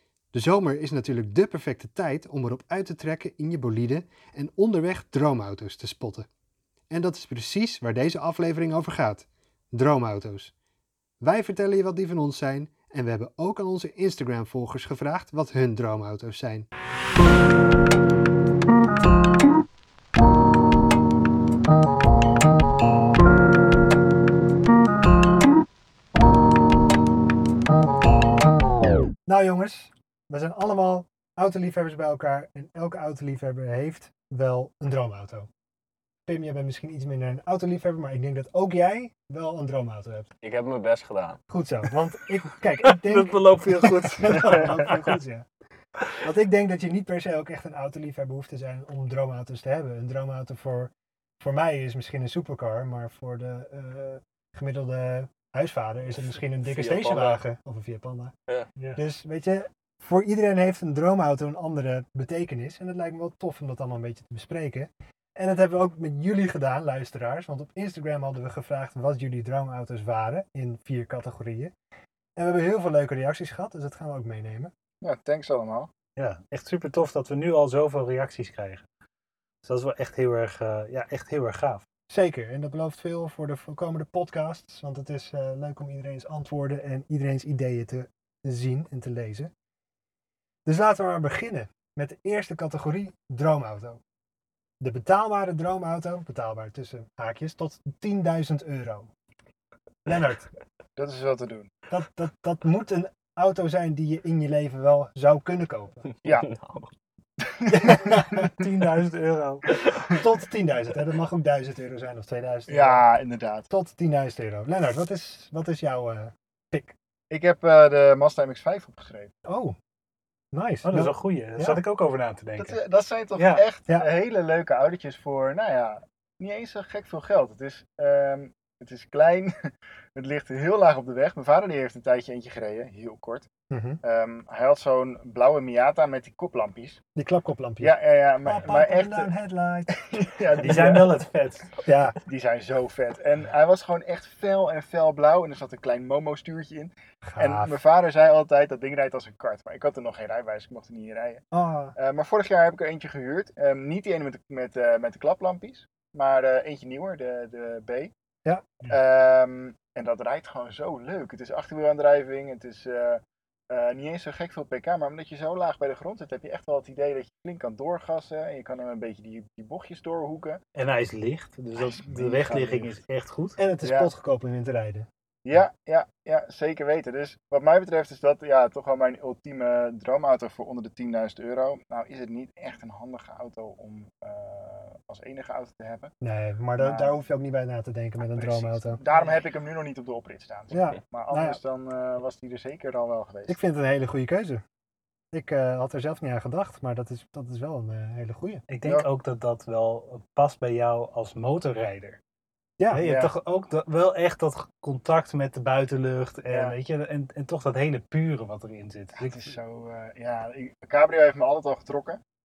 De zomer is natuurlijk dé perfecte tijd om erop uit te trekken in je bolide en onderweg droomauto's te spotten. En dat is precies waar deze aflevering over gaat: droomauto's. Wij vertellen je wat die van ons zijn en we hebben ook aan onze Instagram-volgers gevraagd wat hun droomauto's zijn. Nou jongens, we zijn allemaal autoliefhebbers bij elkaar en elke autoliefhebber heeft wel een droomauto. Pim, jij bent misschien iets minder een autoliefhebber, maar ik denk dat ook jij wel een droomauto hebt. Ik heb mijn best gedaan. Goed zo, want ik, kijk, ik denk... beloopt heel goed. Ja, dat loopt heel goed, ja. Want ik denk dat je niet per se ook echt een autoliefhebber hoeft te zijn om droomauto's te hebben. Een droomauto voor, voor mij is misschien een supercar, maar voor de eh, gemiddelde huisvader is het misschien een dikke Fiat Panda. stationwagen of een Fiat Panda. Ja. Dus weet je, voor iedereen heeft een droomauto een andere betekenis. En het lijkt me wel tof om dat allemaal een beetje te bespreken. En dat hebben we ook met jullie gedaan, luisteraars. Want op Instagram hadden we gevraagd wat jullie droomauto's waren in vier categorieën. En we hebben heel veel leuke reacties gehad, dus dat gaan we ook meenemen. ja, thanks allemaal. Ja, echt super tof dat we nu al zoveel reacties krijgen. Dus dat is wel echt heel erg, eh, ja, echt heel erg gaaf. Zeker, en dat belooft veel voor de voor komende podcasts. Want het is eh, leuk om iedereen's antwoorden en iedereen's ideeën te zien en te lezen. Dus laten we maar beginnen met de eerste categorie droomauto. De betaalbare droomauto, betaalbaar tussen haakjes, tot 10.000 euro. Lennart, Dat is wel te doen. dat, dat, dat moet een auto zijn die je in je leven wel zou kunnen kopen. Ja. Nou, 10.000 euro. Tot 10.000, hè? dat mag ook 1000 euro zijn of 2000 euro. Ja, inderdaad. Tot 10.000 euro. Lennart, wat is, wat is jouw eh, pick? Ik heb eh, de Mazda MX-5 opgeschreven. Oh, nice. Oh, dat is wel een goeie. Daar Ja. zat ik ook over na te denken. Dat, eh, dat zijn toch Ja. echt Ja. hele leuke autootjes voor, nou ja, niet eens zo gek veel geld. Het is, ehm, het is klein, het ligt heel laag op de weg. Mijn vader die heeft een tijdje eentje gereden, heel kort. Mhm. Ehm, hij had zo'n blauwe Miata met die koplampjes. Die klapkoplampjes. Ja, ja, ja, maar, Papa, maar put echt, down headlight. ja, Die zijn wel het vetst. Ja, die zijn zo vet. En hij was gewoon echt fel en felblauw en er zat een klein Momo-stuurtje in. En gaaf. mijn vader zei altijd, dat ding rijdt als een kart. Maar ik had er nog geen rijbewijs, ik mocht er niet in rijden. Ah, Eh, maar vorig jaar heb ik er eentje gehuurd. Ehm, niet die ene met de, met, eh, met de klaplampjes, maar eh, eentje nieuwer, de, de B. Ja. Ehm, en dat rijdt gewoon zo leuk. Het is achterwielaandrijving, het is eh, eh, niet eens zo gek veel pk, maar omdat je zo laag bij de grond zit, heb je echt wel het idee dat je flink kan doorgassen en je kan hem een beetje die, die bochtjes doorhoeken. En hij is licht, dus dat, is de mega wegligging licht. is echt goed. en het is Ja. potgekoop om in te rijden. Ja, ja, ja, zeker weten. Dus wat mij betreft is dat ja, toch wel mijn ultieme droomauto voor onder de 10.000 euro. Nou is het niet echt een handige auto om eh, als enige auto te hebben. Nee, maar da- Ja. Ah, daar hoef je ook niet bij na te denken met een Precies. droomauto. Daarom heb ik hem nu nog niet op de oprit staan. Ja, Maar anders dan eh, was die er zeker al wel geweest. ik vind het een hele goede keuze. Ik eh, had er zelf niet aan gedacht, maar dat is, dat is wel een eh, hele goede. Ik denk Ja. ook dat dat wel past bij jou als motorrijder. Ja, Hè, je ja. hebt toch ook dat- wel echt dat contact met de buitenlucht en, Ja. weet je, en, en toch dat hele pure wat erin zit. Dus Het ik- is zo, eh, ja, ik- Cabrio heeft me altijd al getrokken.